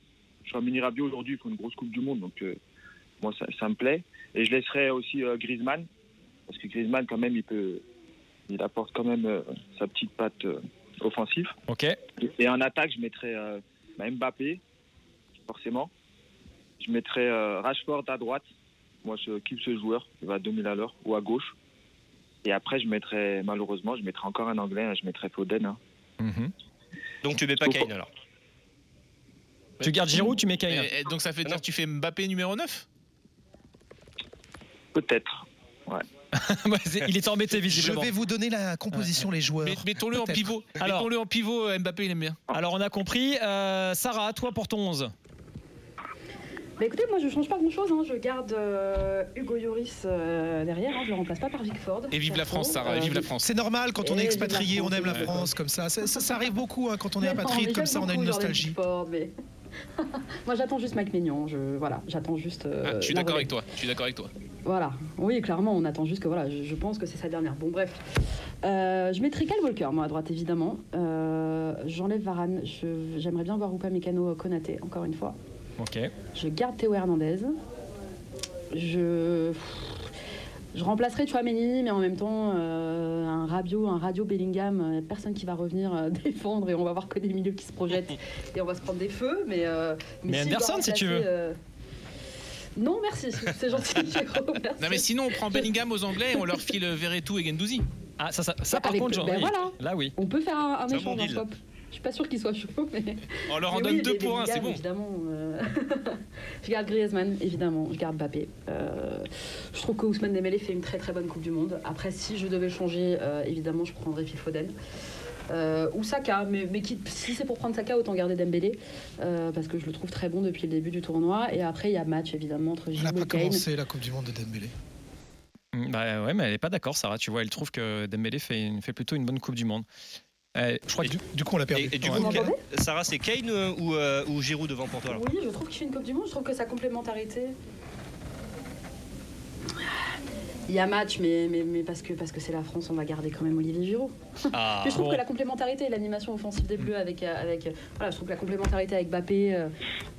je mini Rabiot aujourd'hui, il faut une grosse Coupe du Monde, donc moi ça, me plaît. Et je laisserai aussi Griezmann, parce que Griezmann quand même il peut, il apporte quand même sa petite patte offensive. Ok. Et, en attaque, je mettrai bah, Mbappé, forcément. Je mettrai Rashford à droite. Moi, je kiffe ce joueur. Il va à 2000 à l'heure ou à gauche. Et après, je mettrai, malheureusement, je mettrai encore un anglais. Hein. Je mettrai Foden. Hein. Mhm. Donc, tu mets pas Kane alors Tu gardes Giroud, tu mets Kane. donc, ça fait dire que tu fais Mbappé numéro 9 Peut-être. Ouais. il est embêté visiblement. Je vais vous donner la composition, les joueurs. Mettons-le en pivot. Mettons-le en pivot, Mbappé, il aime bien. Alors, on a compris. Euh, Sarah, toi pour ton 11 bah écoutez, moi je change pas grand chose, hein. je garde euh, Hugo Lloris euh, derrière, hein. je le remplace pas par Vic Ford. Et vive la France, Sarah, et vive la France. C'est normal quand on est expatrié, on aime la France comme ça. Ça, ça, arrive beaucoup hein, quand on est apatride comme ça, on a une nostalgie. moi j'attends juste Mike Mignon, je, voilà, j'attends juste. Euh, ah, je suis d'accord avec toi, je suis d'accord avec toi. Voilà, oui, clairement, on attend juste que voilà, je, pense que c'est sa dernière. Bon, bref. je mettrai Kyle Walker, moi à droite évidemment. J'enlève Varane, j'aimerais bien voir Rupa Mécano Konaté, encore une fois. Ok. Je garde Théo Hernandez. Je. Je remplacerai Chouameni, mais en même temps, euh, un radio, un radio Bellingham, euh, personne qui va revenir euh, défendre et on va voir que des milieux qui se projettent et on va se prendre des feux. Mais, mais, Anderson, si tu veux. Non, merci, c'est gentil. Non, mais sinon, on prend Bellingham aux Anglais et on leur file Verretou et Gendouzi. Ah, ça, ça, ça par contre, genre, ben voilà. là oui. On peut faire un, un échange en top. Je suis pas sûr qu'il soit chaud, mais. On leur en donne deux points, c'est bon. Évidemment, euh, je garde Griezmann, évidemment, je garde Mbappé. Euh, je trouve que Ousmane Dembélé fait une très très bonne Coupe du Monde. Après, si je devais changer, euh, évidemment, je prendrais Phil Foden. Ou Saka, mais, mais si c'est pour prendre Saka, autant garder Dembélé, parce que je le trouve très bon depuis le début du tournoi. Et après, il y a match évidemment entre Giroud et Kane. Elle n'a pas commencé la Coupe du Monde de Dembélé. Mm, bah ouais, mais elle n'est pas d'accord, Sarah. Tu vois, elle trouve que Dembélé fait, fait plutôt une bonne Coupe du Monde. Euh, je crois que du, coup on l'a perdu. Et, du coup, Sarah, c'est Kane euh, ou, euh, ou, Giroud devant pour toi Oui, je trouve qu'il fait une Coupe du Monde. Je trouve que sa complémentarité. Il y a match, mais, mais, mais parce que parce que c'est la France, on va garder quand même Olivier Giroud. Ah, je trouve que la complémentarité l'animation offensive des Bleus avec avec voilà, je trouve que la complémentarité avec Bappé,